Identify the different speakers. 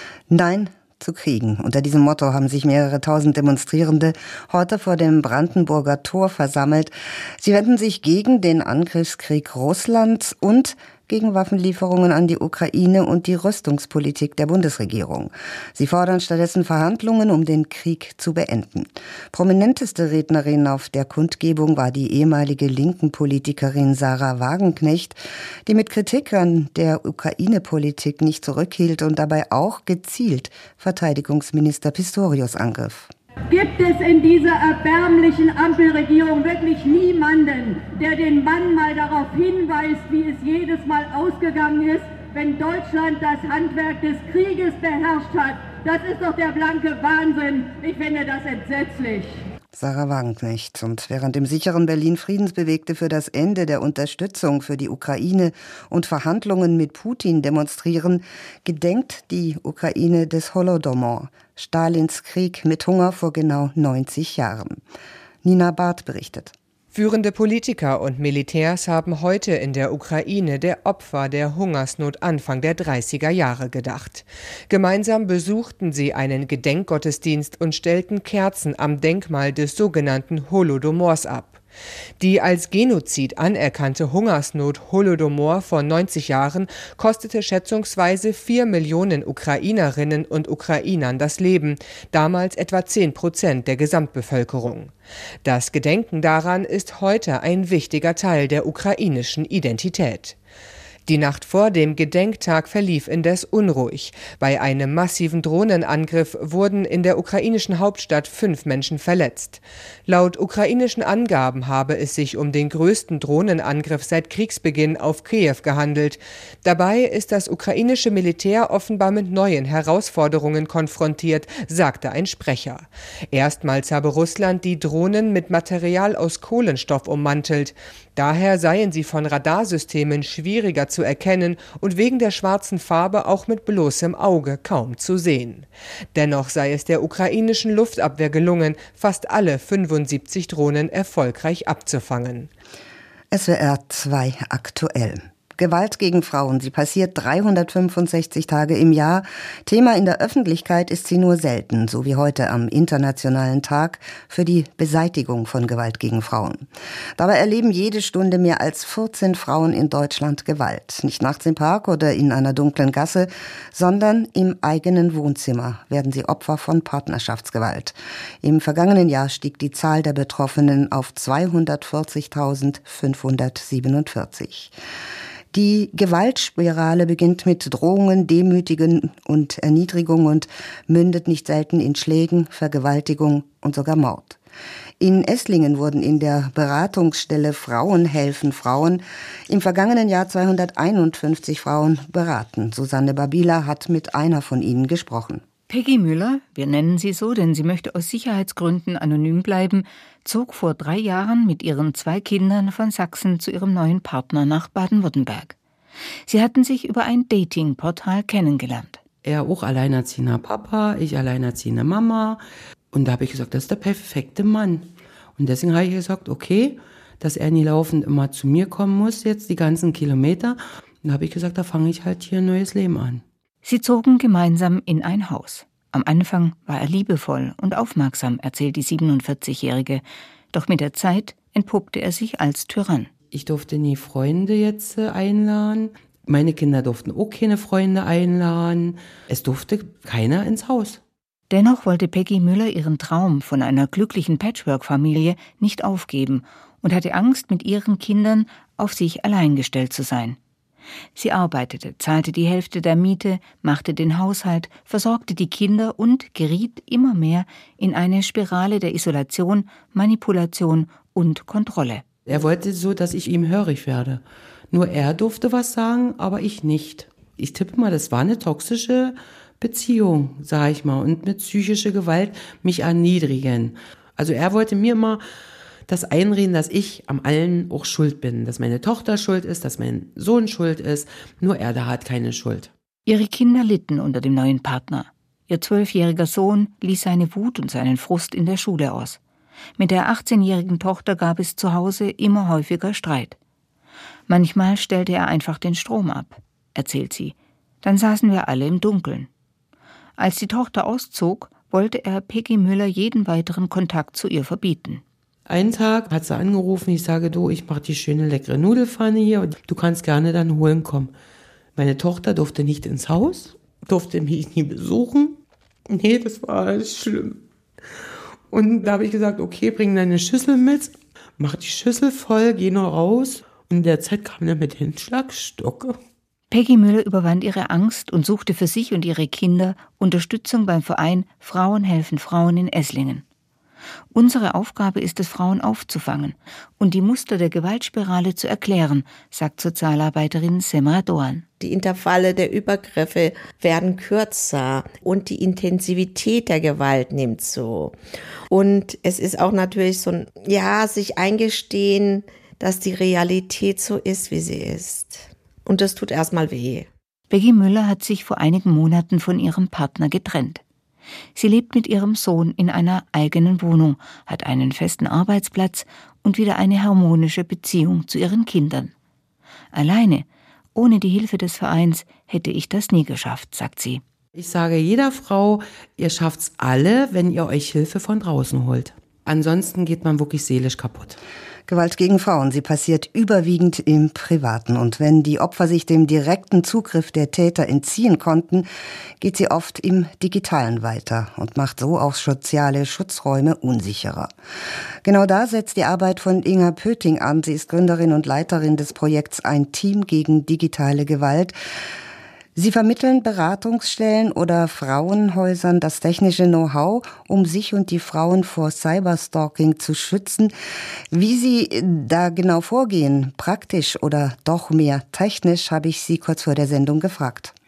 Speaker 1: Nein zu kriegen. Unter diesem Motto haben sich mehrere tausend Demonstrierende heute vor dem Brandenburger Tor versammelt. Sie wenden sich gegen den Angriffskrieg Russlands und gegen Waffenlieferungen an die Ukraine und die Rüstungspolitik der Bundesregierung. Sie fordern stattdessen Verhandlungen, um den Krieg zu beenden. Prominenteste Rednerin auf der Kundgebung war die ehemalige linken Politikerin Sarah Wagenknecht, die mit Kritik an der Ukraine-Politik nicht zurückhielt und dabei auch gezielt Verteidigungsminister Pistorius angriff.
Speaker 2: Gibt es in dieser erbärmlichen Ampelregierung wirklich niemanden, der den Mann mal darauf hinweist, wie es jedes Mal ausgegangen ist, wenn Deutschland das Handwerk des Krieges beherrscht hat? Das ist doch der blanke Wahnsinn. Ich finde das entsetzlich
Speaker 1: Sarah Wagenknecht. Und während im sicheren Berlin Friedensbewegte für das Ende der Unterstützung für die Ukraine und Verhandlungen mit Putin demonstrieren, gedenkt die Ukraine des Holodomor, Stalins Krieg mit Hunger vor genau 90 Jahren. Nina Barth berichtet.
Speaker 3: Führende Politiker und Militärs haben heute in der Ukraine der Opfer der Hungersnot Anfang der 30er Jahre gedacht. Gemeinsam besuchten sie einen Gedenkgottesdienst und stellten Kerzen am Denkmal des sogenannten Holodomors ab. Die als Genozid anerkannte Hungersnot Holodomor vor 90 Jahren kostete schätzungsweise vier Millionen Ukrainerinnen und Ukrainern das Leben, damals etwa zehn Prozent der Gesamtbevölkerung. Das Gedenken daran ist heute ein wichtiger Teil der ukrainischen Identität. Die Nacht vor dem Gedenktag verlief indes unruhig. Bei einem massiven Drohnenangriff wurden in der ukrainischen Hauptstadt fünf Menschen verletzt. Laut ukrainischen Angaben habe es sich um den größten Drohnenangriff seit Kriegsbeginn auf Kiew gehandelt. Dabei ist das ukrainische Militär offenbar mit neuen Herausforderungen konfrontiert, sagte ein Sprecher. Erstmals habe Russland die Drohnen mit Material aus Kohlenstoff ummantelt. Daher seien sie von Radarsystemen schwieriger zu erkennen und wegen der schwarzen Farbe auch mit bloßem Auge kaum zu sehen. Dennoch sei es der ukrainischen Luftabwehr gelungen, fast alle 75 Drohnen erfolgreich abzufangen.
Speaker 1: SWR 2 aktuell. Gewalt gegen Frauen. Sie passiert 365 Tage im Jahr. Thema in der Öffentlichkeit ist sie nur selten, so wie heute am Internationalen Tag für die Beseitigung von Gewalt gegen Frauen. Dabei erleben jede Stunde mehr als 14 Frauen in Deutschland Gewalt. Nicht nachts im Park oder in einer dunklen Gasse, sondern im eigenen Wohnzimmer werden sie Opfer von Partnerschaftsgewalt. Im vergangenen Jahr stieg die Zahl der Betroffenen auf 240.547. Die Gewaltspirale beginnt mit Drohungen, Demütigen und Erniedrigung und mündet nicht selten in Schlägen, Vergewaltigung und sogar Mord. In Esslingen wurden in der Beratungsstelle Frauen helfen Frauen im vergangenen Jahr 251 Frauen beraten. Susanne Babila hat mit einer von ihnen gesprochen.
Speaker 4: Peggy Müller, wir nennen sie so, denn sie möchte aus Sicherheitsgründen anonym bleiben, zog vor drei Jahren mit ihren zwei Kindern von Sachsen zu ihrem neuen Partner nach Baden-Württemberg. Sie hatten sich über ein Dating-Portal kennengelernt.
Speaker 5: Er auch alleinerziehender Papa, ich alleinerziehende Mama. Und da habe ich gesagt, das ist der perfekte Mann. Und deswegen habe ich gesagt, okay, dass er nie laufend immer zu mir kommen muss, jetzt die ganzen Kilometer. Und da habe ich gesagt, da fange ich halt hier ein neues Leben an.
Speaker 4: Sie zogen gemeinsam in ein Haus. Am Anfang war er liebevoll und aufmerksam, erzählt die 47-Jährige. Doch mit der Zeit entpuppte er sich als Tyrann.
Speaker 5: Ich durfte nie Freunde jetzt äh, einladen. Meine Kinder durften auch keine Freunde einladen. Es durfte keiner ins Haus.
Speaker 4: Dennoch wollte Peggy Müller ihren Traum von einer glücklichen Patchwork-Familie nicht aufgeben und hatte Angst, mit ihren Kindern auf sich allein gestellt zu sein. Sie arbeitete, zahlte die Hälfte der Miete, machte den Haushalt, versorgte die Kinder und geriet immer mehr in eine Spirale der Isolation, Manipulation und Kontrolle.
Speaker 5: Er wollte so, dass ich ihm hörig werde. Nur er durfte was sagen, aber ich nicht. Ich tippe mal, das war eine toxische Beziehung, sag ich mal, und mit psychischer Gewalt mich erniedrigen. Also er wollte mir immer das Einreden, dass ich am allen auch schuld bin, dass meine Tochter schuld ist, dass mein Sohn schuld ist, nur er da hat keine Schuld.
Speaker 4: Ihre Kinder litten unter dem neuen Partner. Ihr zwölfjähriger Sohn ließ seine Wut und seinen Frust in der Schule aus. Mit der 18-jährigen Tochter gab es zu Hause immer häufiger Streit. Manchmal stellte er einfach den Strom ab, erzählt sie. Dann saßen wir alle im Dunkeln. Als die Tochter auszog, wollte er Peggy Müller jeden weiteren Kontakt zu ihr verbieten.
Speaker 5: Einen Tag hat sie angerufen, ich sage, du, ich mache die schöne leckere Nudelfanne hier und du kannst gerne dann holen kommen. Meine Tochter durfte nicht ins Haus, durfte mich nie besuchen. Nee, das war schlimm. Und da habe ich gesagt, okay, bring deine Schüssel mit, mach die Schüssel voll, geh noch raus. Und in der Zeit kam er mit dem Schlagstock.
Speaker 4: Peggy Müller überwand ihre Angst und suchte für sich und ihre Kinder Unterstützung beim Verein Frauen helfen Frauen in Esslingen. Unsere Aufgabe ist es, Frauen aufzufangen und die Muster der Gewaltspirale zu erklären, sagt Sozialarbeiterin Semra Doan.
Speaker 6: Die Intervalle der Übergriffe werden kürzer und die Intensivität der Gewalt nimmt zu. Und es ist auch natürlich so ein, ja, sich eingestehen, dass die Realität so ist, wie sie ist. Und das tut erstmal weh.
Speaker 4: Becky Müller hat sich vor einigen Monaten von ihrem Partner getrennt. Sie lebt mit ihrem Sohn in einer eigenen Wohnung, hat einen festen Arbeitsplatz und wieder eine harmonische Beziehung zu ihren Kindern. Alleine, ohne die Hilfe des Vereins, hätte ich das nie geschafft, sagt sie.
Speaker 5: Ich sage jeder Frau, ihr schafft's alle, wenn ihr euch Hilfe von draußen holt. Ansonsten geht man wirklich seelisch kaputt.
Speaker 1: Gewalt gegen Frauen, sie passiert überwiegend im Privaten. Und wenn die Opfer sich dem direkten Zugriff der Täter entziehen konnten, geht sie oft im Digitalen weiter und macht so auch soziale Schutzräume unsicherer. Genau da setzt die Arbeit von Inga Pöting an. Sie ist Gründerin und Leiterin des Projekts Ein Team gegen digitale Gewalt. Sie vermitteln Beratungsstellen oder Frauenhäusern das technische Know-how, um sich und die Frauen vor Cyberstalking zu schützen. Wie Sie da genau vorgehen, praktisch oder doch mehr technisch, habe ich Sie kurz vor der Sendung gefragt.